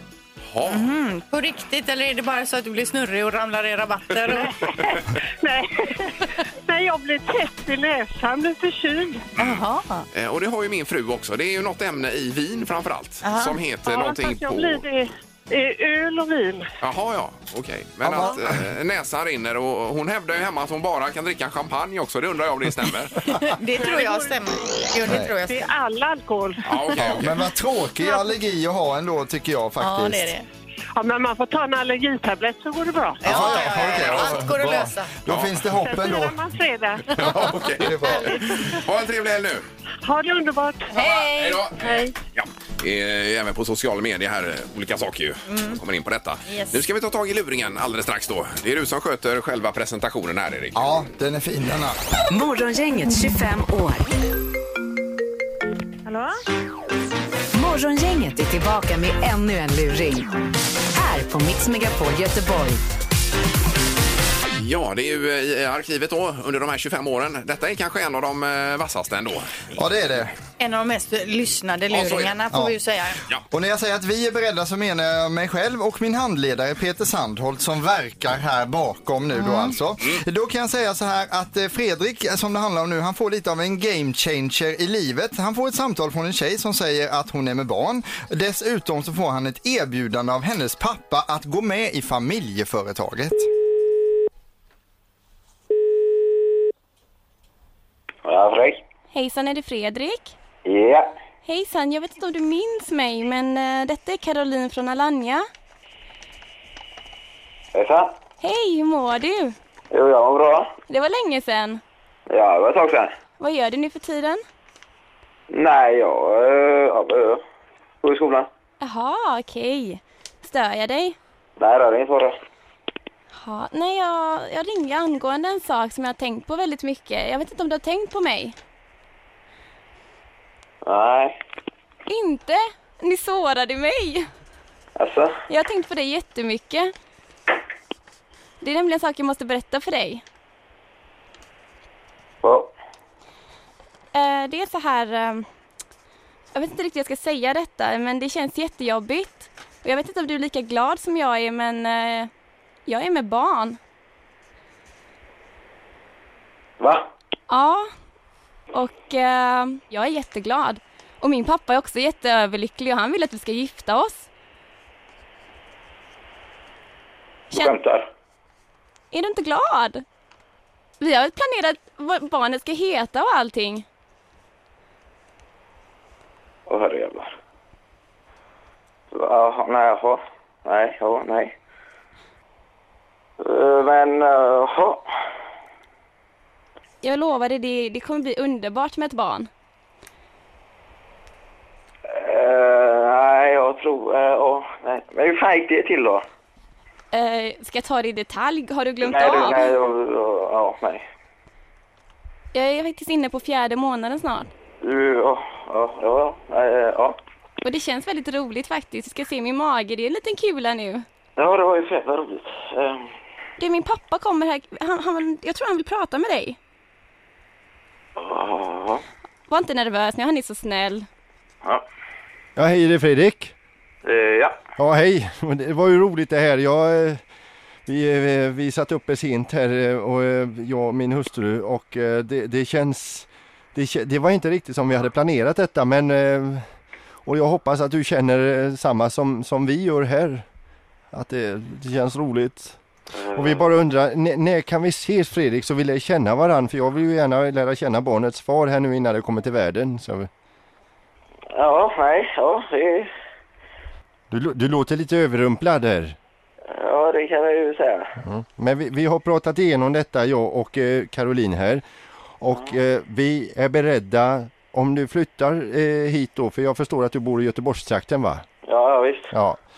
Ja. Mm, på riktigt eller är det bara så att du blir snurrig och ramlar i rabatter? Och... Nej. Nej, jag blev täppt i näsan, blev förkyld. Jaha. Eh, och det har ju min fru också. Det är ju något ämne i vin framför allt som heter ja, någonting fast jag på... blir det. Det är öl och vin. Jaha, ja. Okej. Men Ja, att eh, näsan rinner och hon hävdar ju hemma att hon bara kan dricka champagne också. Det undrar jag om det stämmer. Det tror jag stämmer. Jo, det tror jag Det är all alkohol. Ja, okej, okej. Men vad tråkig allergi att ha ändå tycker jag faktiskt. Ja, det är det. Ja, men man får ta en allergitablett så går det bra. Ja, ja, okej, då. Allt går att Bra. lösa. Då finns det hopp Sen ändå. firar man fredag. Ja, okej. Ha en trevlig helg nu. Ha det underbart. Hej! Hej. Eh, Även på sociala medier här, eh, olika saker ju. Mm. Kommer in på detta. Yes. Nu ska vi ta tag i luringen alldeles strax då. Det är du som sköter själva presentationen här Erik. Ja, den är fin den här. Morgongänget 25 år. Hallå? Morgongänget är tillbaka med ännu en luring. Här på Mix Megapol Göteborg. Ja, det är ju eh, i arkivet då under de här 25 åren. Detta är kanske en av de eh, vassaste ändå. Ja, det är det. En av de mest lyssnade Ja, så är det. luringarna får Ja. vi ju säga. Och när jag säger att vi är beredda så menar jag mig själv och min handledare Peter Sandholt som verkar här bakom nu då alltså. Då kan jag säga så här att eh, Fredrik som det handlar om nu han får lite av en game changer i livet. Han får ett samtal från en tjej som säger att hon är med barn. Dessutom så får han ett erbjudande av hennes pappa att gå med i familjeföretaget. Ja, Fredrik. Hejsan, är det Fredrik? Ja. Hejsan, jag vet inte om du minns mig, men eh, detta är Caroline från Alanya. Hejsan. Hej, hur mår du? Jo, jag mår bra. Det var länge sedan. Ja, det var ett tag sedan. Vad gör du nu för tiden? Nej, jag... eh, ja, eh, Går i skolan. Jaha, okej. Stör jag dig? Nej, det är ingen fara. Ja, nej, jag, jag ringde angående en sak som jag har tänkt på väldigt mycket. Jag vet inte om du har tänkt på mig? Nej. Inte? Ni sårade mig! Alltså? Jag har tänkt på dig jättemycket. Det är nämligen en sak jag måste berätta för dig. Ja. Eh, Det är så här... eh, Jag vet inte riktigt hur jag ska säga detta, men det känns jättejobbigt. Och jag vet inte om du är lika glad som jag är, men eh, jag är med barn. Va? Ja, och eh, jag är jätteglad. Och min pappa är också jätteöverlycklig och han vill att vi ska gifta oss. Du skämtar? Är du inte glad? Vi har planerat vad barnet ska heta och allting. Åh, herrejävlar. Jaha, nej, jaha. Nej, ja, nej. Eh, Men, eh, jaha. Jag lovar dig, det, det kommer bli underbart med ett barn. Eh, Nej, jag tror... eh, ja, nej. Men hur fan gick det till då? Eh, ska jag ta det i detalj? Har du glömt Nej, av? du, nej, jag- jag- ja, nej. Jag är faktiskt inne på fjärde månaden snart. Du, ja, ja, ja, ja, ja. Och det känns väldigt roligt faktiskt. Du ska se min mage, det är en liten kula nu. Ja, det var ju fett vad roligt. Ehm, Du, min pappa kommer här. Han, han, jag tror han vill prata med dig. Ja. Var inte nervös nu, han är så snäll. Ja. Ja, hej det är Fredrik. Eh, ja. Ja, hej. Det var ju roligt det här. Jag, eh, vi, eh, vi satt uppe sent här eh, och eh, jag och min hustru och eh, det, det känns det, kä- det var inte riktigt som vi hade planerat detta men eh, och jag hoppas att du känner eh, samma som, som vi gör här. Att det, det känns roligt. Och vi bara undrar, n- när kan vi ses Fredrik så vi lär känna varandra? För jag vill ju gärna lära känna barnets far här nu innan det kommer till världen. Så. Ja, nej, ja det, Du, lå- du låter lite överrumplad här. ja, det kan jag ju säga. Mm. Men vi, vi har pratat igenom detta, jag och eh, Caroline här. Och eh, vi är beredda, om du flyttar eh, hit då, för jag förstår att du bor i Göteborgstrakten va? Ja, ja visst. Ja.